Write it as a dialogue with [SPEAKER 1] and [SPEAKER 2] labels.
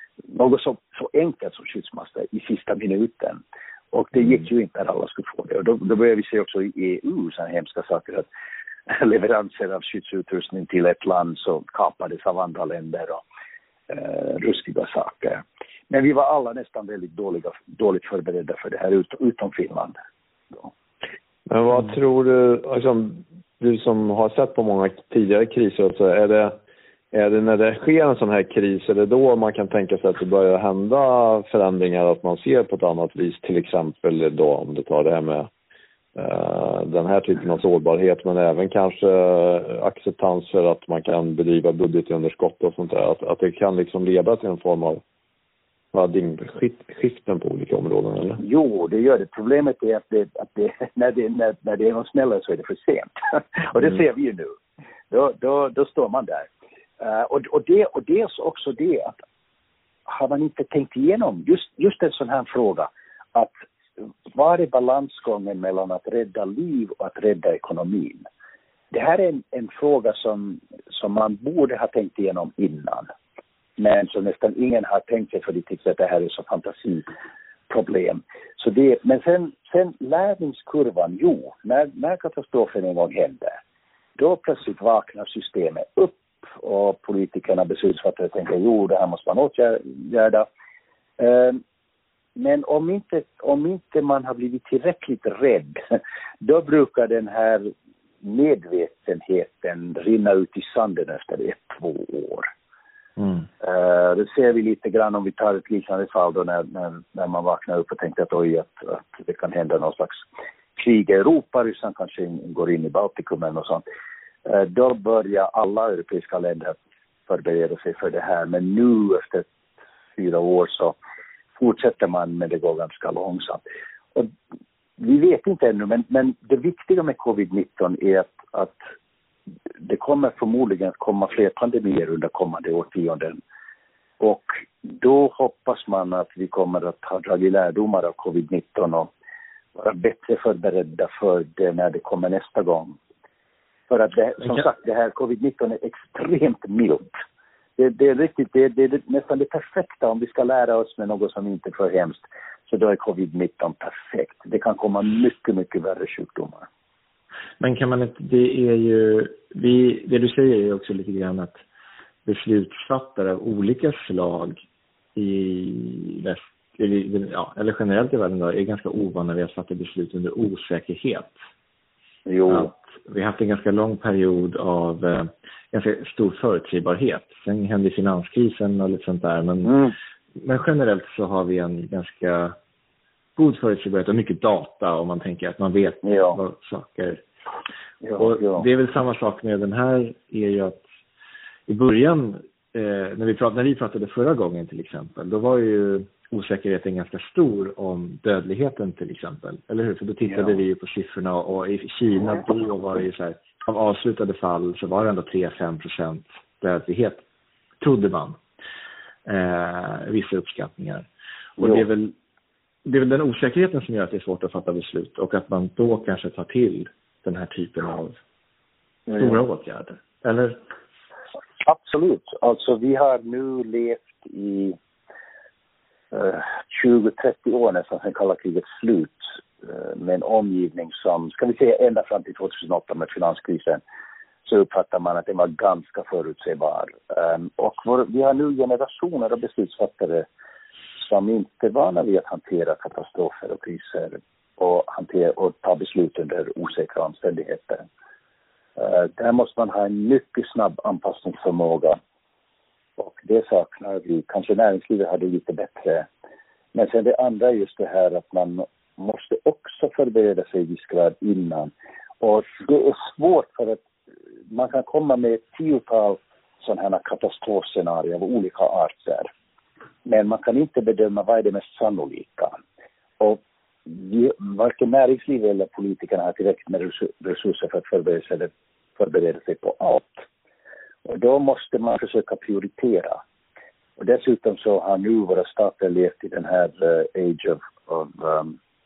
[SPEAKER 1] Något så, så enkelt som skyddsmasker i sista minuten. Och det gick ju inte att alla skulle få det. Och då, då började vi se också i EU sådana hemska saker att leveranser av skyddsutrustning till ett land så kapades av andra länder och eh, ruskiga saker. Men vi var alla nästan väldigt dåliga, dåligt förberedda för det här, ut, utom Finland. Då.
[SPEAKER 2] Men vad mm. tror du, liksom, du som har sett på många tidigare kriser, alltså, är det, är det när det sker en sån här kris, är det då man kan tänka sig att det börjar hända förändringar, att man ser på ett annat vis, till exempel då om du tar det här med uh, den här typen av sårbarhet, men även kanske eh, acceptans för att man kan bedriva budgetunderskott och sånt där, att, att det kan liksom leda till en form av paradigmskiften på olika områden eller?
[SPEAKER 1] Jo, det gör det. Problemet är att, det, att det, när, det, när, när det är någon smäller så är det för sent. och det mm. ser vi ju nu. Då, då, då står man där. Uh, och, och, det, och dels också det att har man inte tänkt igenom just, just en sån här fråga att var är balansgången mellan att rädda liv och att rädda ekonomin? Det här är en, en fråga som, som man borde ha tänkt igenom innan men som nästan ingen har tänkt sig för de tycker att det här är så fantasiproblem. Så det, men sen, sen lärningskurvan, jo, när, när katastrofen en gång hände, då plötsligt vaknar systemet upp och politikerna, beslutsfattare tänker jo, det här måste man åtgärda. Ehm, men om inte, om inte man har blivit tillräckligt rädd, då brukar den här medvetenheten rinna ut i sanden efter ett, två år. Mm. Uh, det ser vi lite grann om vi tar ett liknande fall då när, när, när man vaknar upp och tänker att oj, att, att det kan hända någon slags krig i Europa, Ryssland kanske går in i Baltikum eller något sånt. Uh, då börjar alla europeiska länder förbereda sig för det här, men nu efter fyra år så fortsätter man, men det går ganska långsamt. Och vi vet inte ännu, men, men det viktiga med covid-19 är att, att det kommer förmodligen att komma fler pandemier under kommande årtionden. Och då hoppas man att vi kommer att ha dragit lärdomar av covid-19 och vara bättre förberedda för det när det kommer nästa gång. För att det, som sagt, det här covid-19 är extremt milt. Det, det, är riktigt, det, det är nästan det perfekta om vi ska lära oss med något som inte är för hemskt. Så då är covid-19 perfekt. Det kan komma mycket, mycket värre sjukdomar.
[SPEAKER 3] Men kan man inte, det är ju, vi, det du säger är också lite grann att beslutsfattare av olika slag i väst, eller, ja, eller generellt i världen då, är ganska ovana vid att fatta beslut under osäkerhet.
[SPEAKER 1] Jo. Att
[SPEAKER 3] vi har haft en ganska lång period av eh, ganska stor förutsägbarhet. Sen hände finanskrisen och lite sånt där, men, mm. men generellt så har vi en ganska god förutsägbarhet och mycket data om man tänker att man vet ja. vad saker Ja, och ja. Det är väl samma sak med den här, är ju att i början, eh, när, vi pratade, när vi pratade förra gången till exempel, då var ju osäkerheten ganska stor om dödligheten till exempel, eller hur? För då tittade ja. vi på siffrorna och i Kina då var det ju så här, av avslutade fall så var det ändå 3-5 procent dödlighet, trodde man. Eh, vissa uppskattningar. Och det är väl det är väl den osäkerheten som gör att det är svårt att fatta beslut och att man då kanske tar till den här typen av stora ja. åtgärder, eller?
[SPEAKER 1] Absolut. Alltså vi har nu levt i eh, 20-30 år nästan sedan kalla krigets slut eh, med en omgivning som, ska vi säga ända fram till 2008 med finanskrisen, så uppfattar man att den var ganska förutsägbar. Um, och vår, vi har nu generationer av beslutsfattare som inte är vana vid att hantera katastrofer och kriser och, hantera, och ta beslut under osäkra omständigheter. Uh, där måste man ha en mycket snabb anpassningsförmåga och det saknar vi. Kanske näringslivet hade lite bättre. Men sen det andra är just det här att man måste också förbereda sig i viss grad innan. Och det är svårt för att man kan komma med ett tiotal sådana här katastrofscenarier av olika arter. Men man kan inte bedöma vad är det mest sannolika. Och varken näringslivet eller politikerna har tillräckligt med resurser för att förbereda sig, förbereda sig på allt. Och då måste man försöka prioritera. Och dessutom så har nu våra stater levt i den här uh, age of, of um,